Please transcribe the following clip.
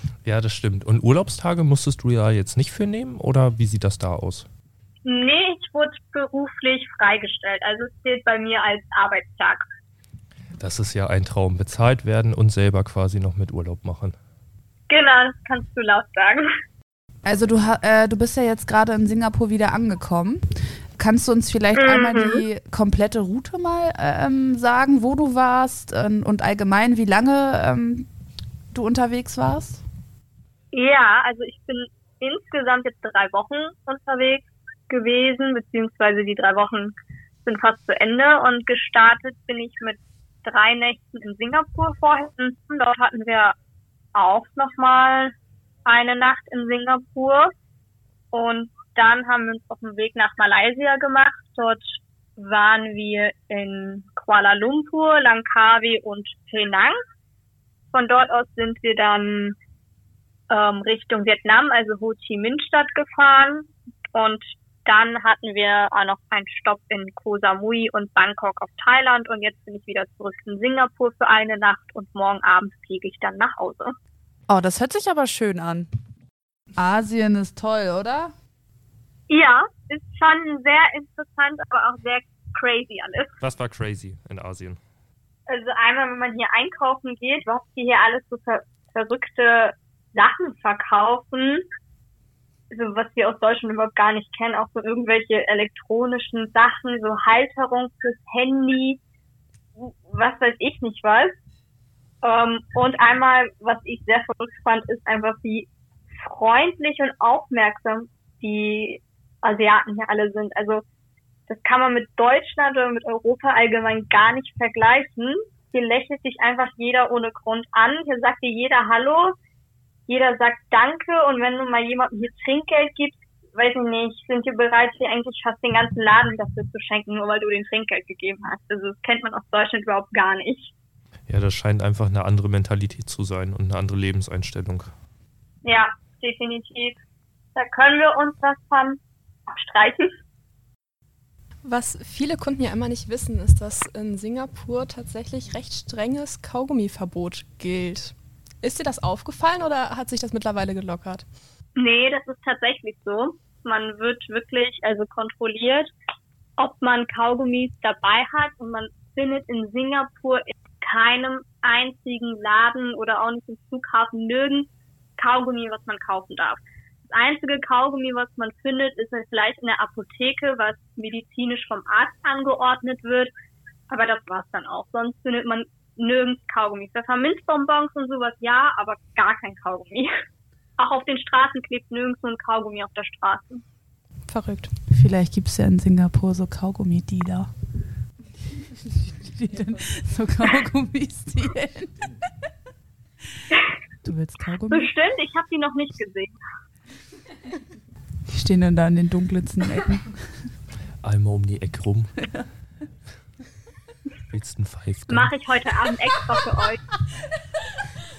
Ja, das stimmt. Und Urlaubstage musstest du ja jetzt nicht für nehmen oder wie sieht das da aus? Nee, ich wurde beruflich freigestellt. Also es zählt bei mir als Arbeitstag. Das ist ja ein Traum. Bezahlt werden und selber quasi noch mit Urlaub machen. Genau, das kannst du laut sagen. Also du, äh, du bist ja jetzt gerade in Singapur wieder angekommen. Kannst du uns vielleicht mhm. einmal die komplette Route mal ähm, sagen, wo du warst ähm, und allgemein, wie lange ähm, du unterwegs warst? Ja, also ich bin insgesamt jetzt drei Wochen unterwegs gewesen, beziehungsweise die drei Wochen sind fast zu Ende und gestartet bin ich mit drei Nächten in Singapur vorhin. Dort hatten wir auch nochmal eine Nacht in Singapur und dann haben wir uns auf den Weg nach Malaysia gemacht. Dort waren wir in Kuala Lumpur, Langkawi und Penang. Von dort aus sind wir dann ähm, Richtung Vietnam, also Ho Chi Minh Stadt gefahren und dann hatten wir auch noch einen Stopp in Koh Samui und Bangkok auf Thailand und jetzt bin ich wieder zurück in Singapur für eine Nacht und morgen Abend fliege ich dann nach Hause. Oh, das hört sich aber schön an. Asien ist toll, oder? Ja, ist schon sehr interessant, aber auch sehr crazy alles. Was war crazy in Asien? Also einmal, wenn man hier einkaufen geht, was die hier alles so ver verrückte Sachen verkaufen so was wir aus Deutschland überhaupt gar nicht kennen, auch so irgendwelche elektronischen Sachen, so Halterung fürs Handy, was weiß ich nicht was. Ähm, und einmal, was ich sehr verrückt fand, ist einfach, wie freundlich und aufmerksam die Asiaten hier alle sind. Also das kann man mit Deutschland oder mit Europa allgemein gar nicht vergleichen. Hier lächelt sich einfach jeder ohne Grund an. Hier sagt dir jeder Hallo jeder sagt Danke und wenn du mal jemandem hier Trinkgeld gibst, weiß ich nicht, sind die bereit, dir eigentlich fast den ganzen Laden dafür zu schenken, nur weil du den Trinkgeld gegeben hast. Also das kennt man aus Deutschland überhaupt gar nicht. Ja, das scheint einfach eine andere Mentalität zu sein und eine andere Lebenseinstellung. Ja, definitiv. Da können wir uns was von abstreichen. Was viele Kunden ja immer nicht wissen, ist, dass in Singapur tatsächlich recht strenges Kaugummiverbot gilt. Ist dir das aufgefallen oder hat sich das mittlerweile gelockert? Nee, das ist tatsächlich so. Man wird wirklich also kontrolliert, ob man Kaugummis dabei hat und man findet in Singapur in keinem einzigen Laden oder auch nicht im Flughafen nirgends Kaugummi, was man kaufen darf. Das einzige Kaugummi, was man findet, ist vielleicht in der Apotheke, was medizinisch vom Arzt angeordnet wird. Aber das war's dann auch. Sonst findet man nirgends Kaugummi. Pfefferminzbonbons und sowas ja, aber gar kein Kaugummi. Auch auf den Straßen klebt nirgends so ein Kaugummi auf der Straße. Verrückt. Vielleicht gibt es ja in Singapur so Kaugummi-Dealer. Die dann so Kaugummis stehlen. Du willst Kaugummi? Bestimmt, ich habe die noch nicht gesehen. Die stehen dann da in den dunkelsten Ecken. Einmal um die Ecke rum. Ja. Willst du einen Mache ich heute Abend extra für euch.